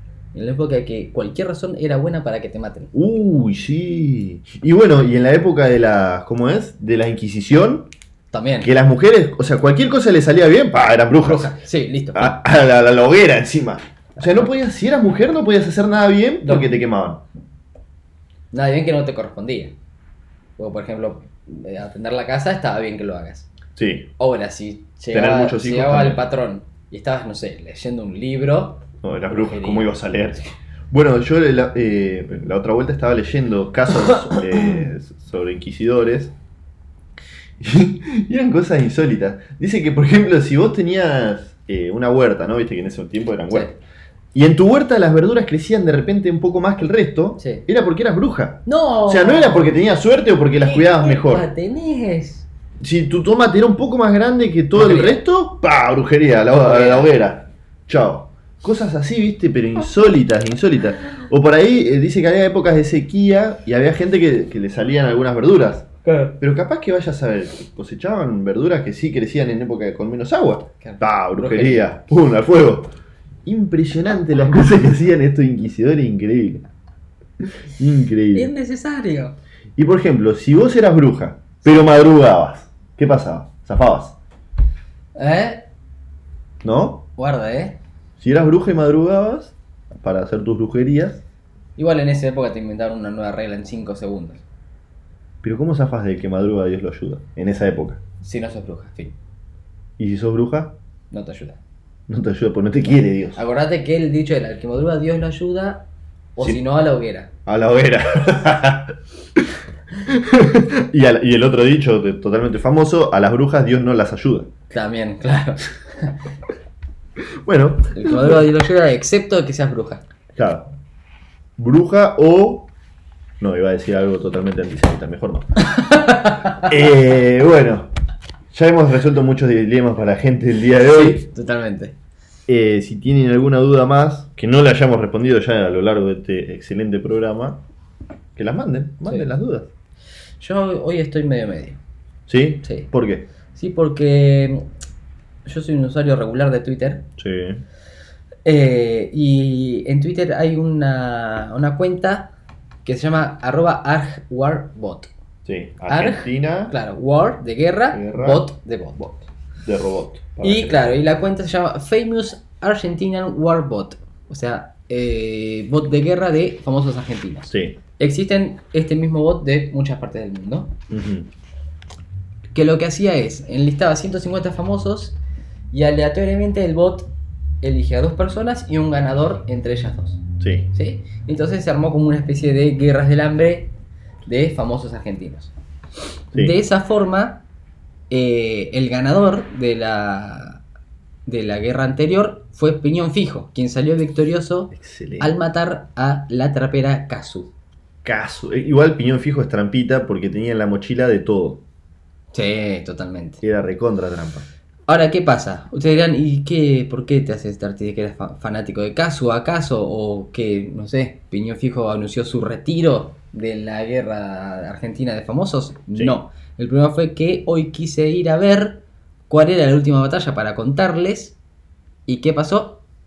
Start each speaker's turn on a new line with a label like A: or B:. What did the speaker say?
A: en la época que cualquier razón era buena para que te maten.
B: Uy, sí. Y bueno, y en la época de la. ¿Cómo es? De la Inquisición,
A: También.
B: que las mujeres, o sea, cualquier cosa le salía bien, pa, eran brujas.
A: Roja. Sí, listo.
B: A, a la, a la hoguera encima. O sea, no podías, si eras mujer, no podías hacer nada bien
A: No.
B: porque te quemaban.
A: Nada bien que no te correspondía. Como por ejemplo, eh, atender la casa estaba bien que lo hagas.
B: Sí,
A: Ahora, si
B: Tener
A: llegaba,
B: muchos hijos
A: llegaba
B: también.
A: el patrón y estabas, no sé, leyendo un libro,
B: No, eras bruja,
A: Brujería.
B: ¿cómo ibas a leer? Bueno, yo la, eh, la otra vuelta estaba leyendo casos eh, sobre inquisidores y, eran cosas insólitas. Dice que, por ejemplo, si vos tenías eh, una huerta, ¿no? Viste que en ese tiempo eran
A: Sí.
B: huertas. Y en tu huerta las verduras crecían de repente un poco más que el resto,
A: Sí. Oh.
B: era porque eras bruja.
A: ¡No!
B: O sea, no era porque tenías suerte o porque las cuidabas mejor.
A: tenés?
B: Si tu tomate era un poco más grande que todo el
A: Brujería.
B: resto, ¡pa! Brujería, a la, a la hoguera. Chao. Cosas así, viste, pero insólitas, insólitas. O por ahí eh, dice que había épocas de sequía y había gente que, que le salían algunas verduras. Pero capaz que vayas a ver, cosechaban verduras que sí crecían en época con menos agua.
A: Claro.
B: ¡Pa! Brujería. ¡Pum! Al fuego. Impresionante las cosas que hacían estos inquisidores, increíble. Increíble.
A: Es necesario.
B: Y por ejemplo, si vos eras bruja, pero madrugabas, ¿qué pasaba? Zafabas,
A: ¿Eh?
B: ¿no?
A: Guarda, ¿eh?
B: Si eras bruja y madrugabas para hacer tus brujerías,
A: Igual en esa época te inventaron una nueva regla en 5 segundos.
B: pero ¿cómo zafas del que madruga Dios lo ayuda? En esa época.
A: Si no sos bruja, fin.
B: Y si sos bruja,
A: No te ayuda.
B: no te ayuda, porque no te quiere Dios.
A: Acordate que el dicho era, el que madruga Dios lo ayuda, o
B: Sí.
A: si no a la hoguera.
B: A la hoguera. y, al- y el otro dicho de- totalmente famoso, a las brujas Dios no las ayuda.
A: También, claro.
B: Bueno,
A: El que madruga Dios lo ayuda, excepto que seas bruja.
B: Claro. Bruja o. No, iba a decir algo totalmente antisemita, mejor no. Eh, bueno, ya hemos resuelto muchos dilemas para la gente el día de hoy.
A: Sí, totalmente.
B: eh, si tienen alguna duda más, que no le hayamos respondido ya a lo largo de este excelente programa, que las manden, manden
A: Sí.
B: las dudas.
A: Yo hoy estoy medio medio.
B: ¿Sí?
A: Sí.
B: ¿Por qué?
A: Sí, porque yo soy un usuario regular de Twitter.
B: Sí.
A: eh, y en Twitter hay una, una cuenta que se llama arroba argwarbot.
B: Sí.
A: Arg,
B: Argentina
A: Claro, war de guerra,
B: Guerra.
A: bot de bot.
B: de robot. Para
A: Y
B: que-
A: claro, y la cuenta se llama Famous Argentinian Warbot. O sea, eh, bot de guerra de famosos argentinos.
B: Sí.
A: Existen este mismo bot de muchas partes del mundo.
B: Ujú.
A: que lo que hacía es, enlistaba 150 famosos y aleatoriamente el bot elige a dos personas y un ganador entre ellas dos.
B: Sí.
A: ¿sí? Entonces se armó como una especie de guerras del hambre de famosos argentinos.
B: Sí.
A: De esa forma, eh, el ganador de la, de la guerra anterior fue Piñón Fijo, quien salió victorioso
B: Excelente.
A: al matar a la trapera Kazu.
B: Caso. Eh, Igual Piñón Fijo es trampita porque tenía en la mochila de todo.
A: Sí, totalmente.
B: Era recontra trampa.
A: Ahora, ¿qué pasa? Ustedes dirán, ¿y qué? ¿Por qué te haces darte de que eras fa- fanático de Casu acaso? ¿O que, no sé, Piñón Fijo anunció su retiro de la guerra argentina de famosos?
B: Sí.
A: No. El problema fue que hoy quise ir a ver cuál era la última batalla para contarles. ¿Y qué pasó?